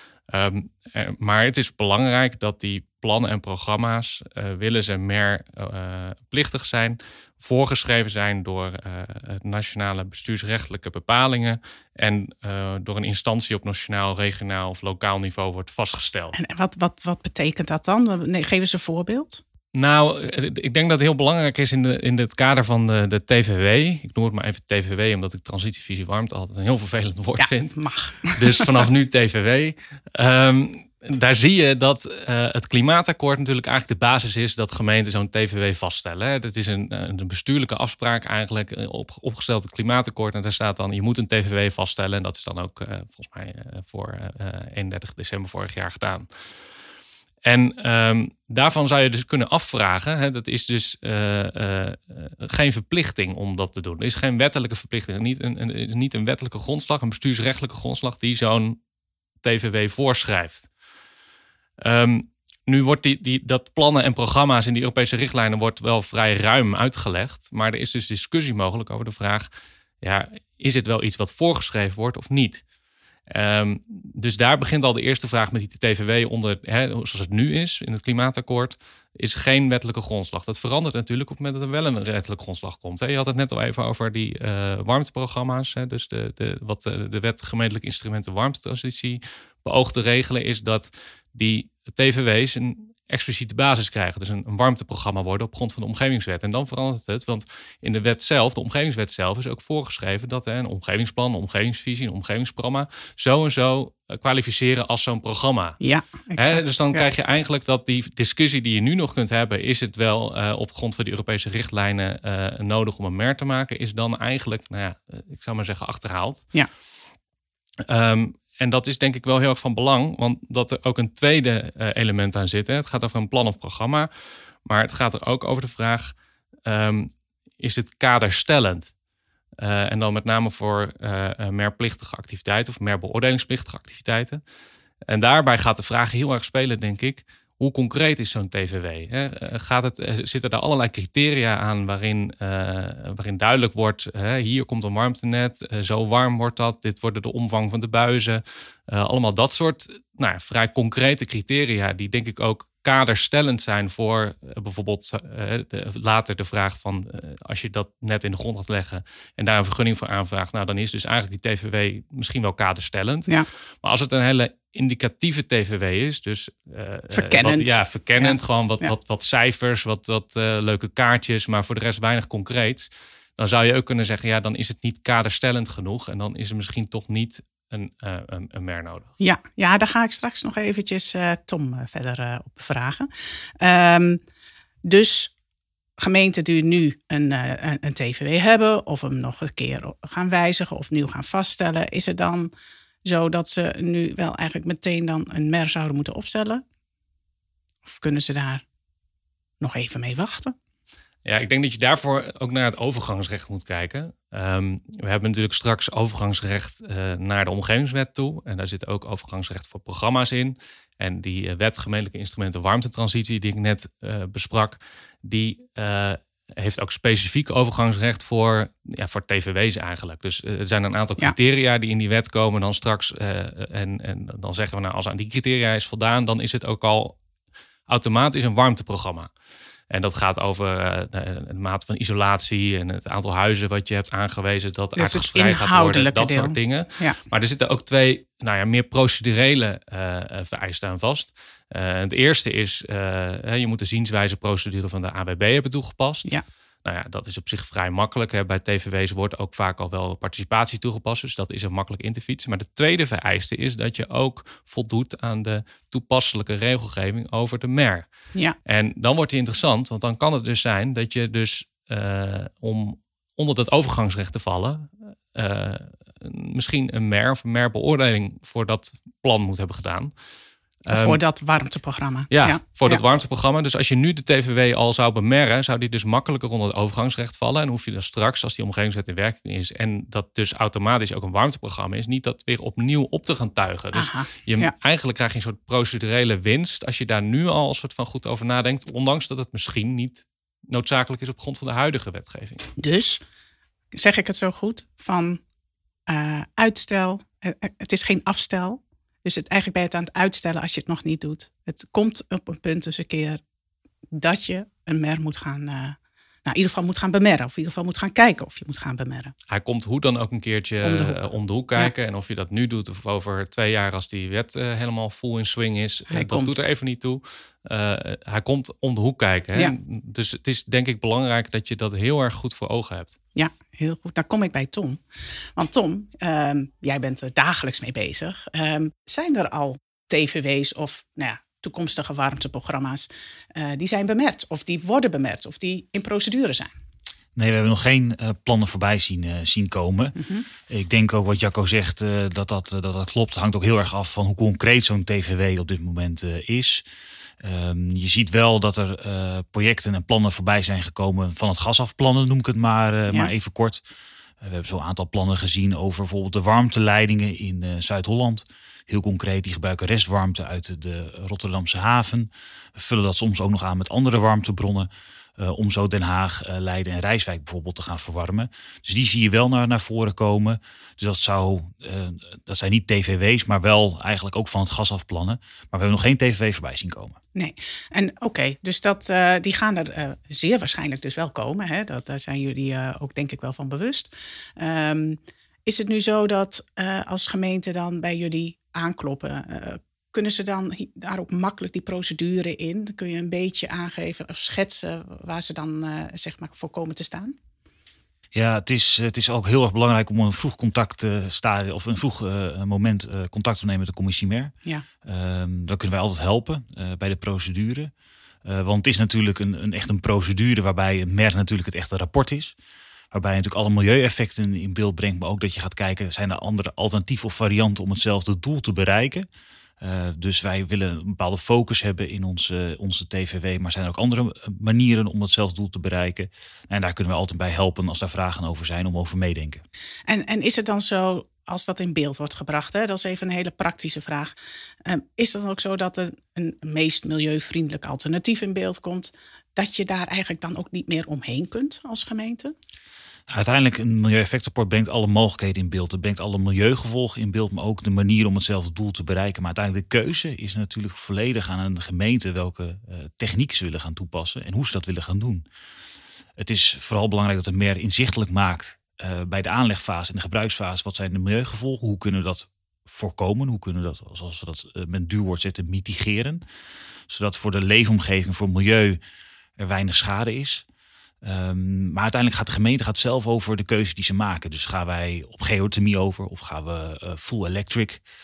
Um, maar het is belangrijk dat die plannen en programma's, uh, willen ze meer uh, plichtig zijn, voorgeschreven zijn door nationale bestuursrechtelijke bepalingen en door een instantie op nationaal, regionaal of lokaal niveau wordt vastgesteld. En wat, wat, wat betekent dat dan? Geef eens een voorbeeld. Nou, ik denk dat het heel belangrijk is in, de, in het kader van de, de TVW. Ik noem het maar even TVW, omdat ik transitievisie warmte altijd een heel vervelend woord ja, vind. mag. Dus vanaf nu TVW. Um, daar zie je dat uh, het klimaatakkoord natuurlijk eigenlijk de basis is dat gemeenten zo'n TVW vaststellen. Hè. Dat is een, een bestuurlijke afspraak eigenlijk eh, op, opgesteld het klimaatakkoord. En daar staat dan, je moet een TVW vaststellen. En dat is dan ook uh, volgens mij voor 31 december vorig jaar gedaan. En um, daarvan zou je dus kunnen afvragen. Hè, dat is dus uh, uh, geen verplichting om dat te doen. Er is geen wettelijke verplichting. Niet een, een, niet een wettelijke grondslag, een bestuursrechtelijke grondslag die zo'n TVW voorschrijft. Um, nu wordt die, die, dat plannen en programma's in die Europese richtlijnen wordt wel vrij ruim uitgelegd. Maar er is dus discussie mogelijk over de vraag: ja, is het wel iets wat voorgeschreven wordt of niet? Um, dus daar begint al de eerste vraag met die TVW onder, hè, zoals het nu is in het klimaatakkoord, is geen wettelijke grondslag. Dat verandert natuurlijk op het moment dat er wel een wettelijke grondslag komt. Je had het net al even over die uh, warmteprogramma's. Hè, dus de, de, wat de, de wet gemeentelijke instrumenten warmtetransitie beoogt te regelen, is dat die TVW's een expliciete basis krijgen. Dus een, een, warmteprogramma worden op grond van de omgevingswet. En dan verandert het, want in de wet zelf, de omgevingswet zelf, is ook voorgeschreven dat hè, een omgevingsplan, een omgevingsvisie, een omgevingsprogramma zo en zo eh, kwalificeren als zo'n programma. Ja, Hè, dus dan krijg je eigenlijk dat die discussie die je nu nog kunt hebben, is het wel uh, op grond van die Europese richtlijnen uh, nodig om een mer te maken, is dan eigenlijk, nou ja, ik zou maar zeggen, achterhaald. Ja. Um, en dat is denk ik wel heel erg van belang, want dat er ook een tweede uh, element aan zit. Hè. Het gaat over een plan of programma, maar het gaat er ook over de vraag: um, is het kaderstellend? Uh, en dan met name voor uh, activiteiten of meer beoordelingsplichtige activiteiten. En daarbij gaat de vraag heel erg spelen, denk ik. Hoe concreet is zo'n TVW? Hè? Gaat het, zitten er allerlei criteria aan waarin, uh, waarin duidelijk wordt: hè, hier komt een warmtenet, zo warm wordt dat, dit wordt de omvang van de buizen. Allemaal dat soort nou, vrij concrete criteria, die denk ik ook kaderstellend zijn voor bijvoorbeeld de, later de vraag van als je dat net in de grond gaat leggen en daar een vergunning voor aanvraagt, nou dan is dus eigenlijk die TVW misschien wel kaderstellend. Ja. Maar als het een hele indicatieve TVW is. Dus uh, verkennend. Wat, ja, verkennend. Ja. Gewoon wat, ja. wat, wat cijfers, wat, wat uh, leuke kaartjes, maar voor de rest weinig concreets. Dan zou je ook kunnen zeggen, ja, dan is het niet kaderstellend genoeg. En dan is er misschien toch niet een, uh, een, een mer nodig. Ja, ja, daar ga ik straks nog eventjes Tom verder op vragen. Um, dus gemeenten die nu een, een, een TVW hebben, of hem nog een keer gaan wijzigen of nieuw gaan vaststellen, is er dan zodat ze nu wel eigenlijk meteen dan een MER zouden moeten opstellen? Of kunnen ze daar nog even mee wachten? Ja, ik denk dat je daarvoor ook naar het overgangsrecht moet kijken. Um, we hebben natuurlijk straks overgangsrecht uh, naar de omgevingswet toe. En daar zit ook overgangsrecht voor programma's in. En die uh, wet gemeentelijke instrumenten warmtetransitie die ik net uh, besprak, die heeft ook specifiek overgangsrecht voor, ja, voor tvw's eigenlijk. Dus er zijn een aantal criteria die in die wet komen dan straks. en, en dan zeggen we nou, als aan die criteria is voldaan, dan is het ook al automatisch een warmteprogramma. En dat gaat over uh, de mate van isolatie en het aantal huizen wat je hebt aangewezen dat dus aardgasvrij gaat worden. Dat soort dingen. Ja. Maar er zitten ook twee nou ja, meer procedurele uh, vereisten aan vast. het eerste is, je moet de zienswijzeprocedure van de AWB hebben toegepast. Ja. Nou ja, dat is op zich vrij makkelijk. Hè. Bij TVW's wordt ook vaak al wel participatie toegepast. Dus dat is er makkelijk in te fietsen. Maar de tweede vereiste is dat je ook voldoet aan de toepasselijke regelgeving over de MER. Ja. En dan wordt het interessant, want dan kan het dus zijn dat je dus uh, om onder dat overgangsrecht te vallen, uh, misschien een MER of een MER-beoordeling voor dat plan moet hebben gedaan. Um, voor dat warmteprogramma. Ja, voor dat warmteprogramma. Dus als je nu de TVW al zou bemerken, zou die dus makkelijker onder het overgangsrecht vallen. En hoef je dan straks, als die omgevingswet in werking is en dat dus automatisch ook een warmteprogramma is, niet dat weer opnieuw op te gaan tuigen. Dus je, eigenlijk krijg je een soort procedurele winst als je daar nu al een soort van goed over nadenkt, ondanks dat het misschien niet noodzakelijk is op grond van de huidige wetgeving. Dus zeg ik het zo goed van uh, uitstel. Uh, het is geen afstel. Dus het, eigenlijk ben je het aan het uitstellen als je het nog niet doet. Het komt op een punt eens een keer dat je een mer moet gaan, nou, in ieder geval moet gaan bemerren. Of in ieder geval moet gaan kijken of je moet gaan bemerren. Hij komt hoe dan ook een keertje om de hoek, eh, om de hoek kijken. En of je dat nu doet of over twee jaar als die wet uh, helemaal full in swing is. Hij dat komt. doet er even niet toe. Uh, hij komt om de hoek kijken. Hè? Ja. Dus het is denk ik belangrijk dat je dat heel erg goed voor ogen hebt. Ja, heel goed. Dan kom ik bij Tom. Want Tom, um, jij bent er dagelijks mee bezig. Um, zijn er al TVW's of nou ja, toekomstige warmteprogramma's uh, die zijn bemerkt of die worden bemerkt of die in procedure zijn? Nee, we hebben nog geen uh, plannen voorbij zien, uh, zien komen. Mm -hmm. Ik denk ook wat Jacco zegt, dat, dat, dat dat klopt. Het hangt ook heel erg af van hoe concreet zo'n TVW op dit moment is. Um, je ziet wel dat er projecten en plannen voorbij zijn gekomen van het gasafplannen, noem ik het maar, ja. maar even kort. We hebben zo'n aantal plannen gezien over bijvoorbeeld de warmteleidingen in Zuid-Holland. Heel concreet, die gebruiken restwarmte uit de Rotterdamse haven. Vullen dat soms ook nog aan met andere warmtebronnen. Uh, om zo Den Haag, uh, Leiden en Rijswijk bijvoorbeeld te gaan verwarmen. Dus die zie je wel naar, naar voren komen. Dus dat, zou, uh, dat zijn niet TVW's, maar wel eigenlijk ook van het gasafplannen. Maar we hebben nog geen TVW voorbij zien komen. Nee, en oké, dus dat, die gaan er zeer waarschijnlijk dus wel komen. Hè? Dat, daar zijn jullie ook denk ik wel van bewust. Um, is het nu zo dat als gemeente dan bij jullie aankloppen kunnen ze dan daar ook makkelijk die procedure in? Dan kun je een beetje aangeven of schetsen waar ze dan uh, zeg maar voor komen te staan? Ja, het is, het is ook heel erg belangrijk om een vroeg contact te staan of een vroeg uh, moment uh, contact te nemen met de commissie MER. Ja. Um, dan kunnen wij altijd helpen bij de procedure. want het is natuurlijk een, een echt een procedure waarbij een MER natuurlijk het echte rapport is. Waarbij je natuurlijk alle milieueffecten in beeld brengt, maar ook dat je gaat kijken, zijn er andere alternatieven of varianten om hetzelfde doel te bereiken. Uh, dus wij willen een bepaalde focus hebben in onze, onze TVW. Maar zijn er ook andere manieren om hetzelfde doel te bereiken? En daar kunnen we altijd bij helpen als daar vragen over zijn, om over meedenken. En, en is het dan zo, als dat in beeld wordt gebracht, hè, dat is even een hele praktische vraag. Uh, is het dan ook zo dat er een meest milieuvriendelijk alternatief in beeld komt? Dat je daar eigenlijk dan ook niet meer omheen kunt als gemeente? Uiteindelijk, een milieueffectrapport brengt alle mogelijkheden in beeld. Het brengt alle milieugevolgen in beeld, maar ook de manier om hetzelfde doel te bereiken. Maar uiteindelijk de keuze is natuurlijk volledig aan een gemeente welke uh, techniek ze willen gaan toepassen en hoe ze dat willen gaan doen. Het is vooral belangrijk dat het meer inzichtelijk maakt uh, bij de aanlegfase en de gebruiksfase. Wat zijn de milieugevolgen? Hoe kunnen we dat voorkomen? Hoe kunnen we dat, zoals we dat uh, met duurwoord zetten, mitigeren? Zodat voor de leefomgeving, voor het milieu er weinig schade is. Um, maar uiteindelijk gaat de gemeente gaat zelf over de keuze die ze maken. Dus gaan wij op geothermie over of gaan we uh, full electric?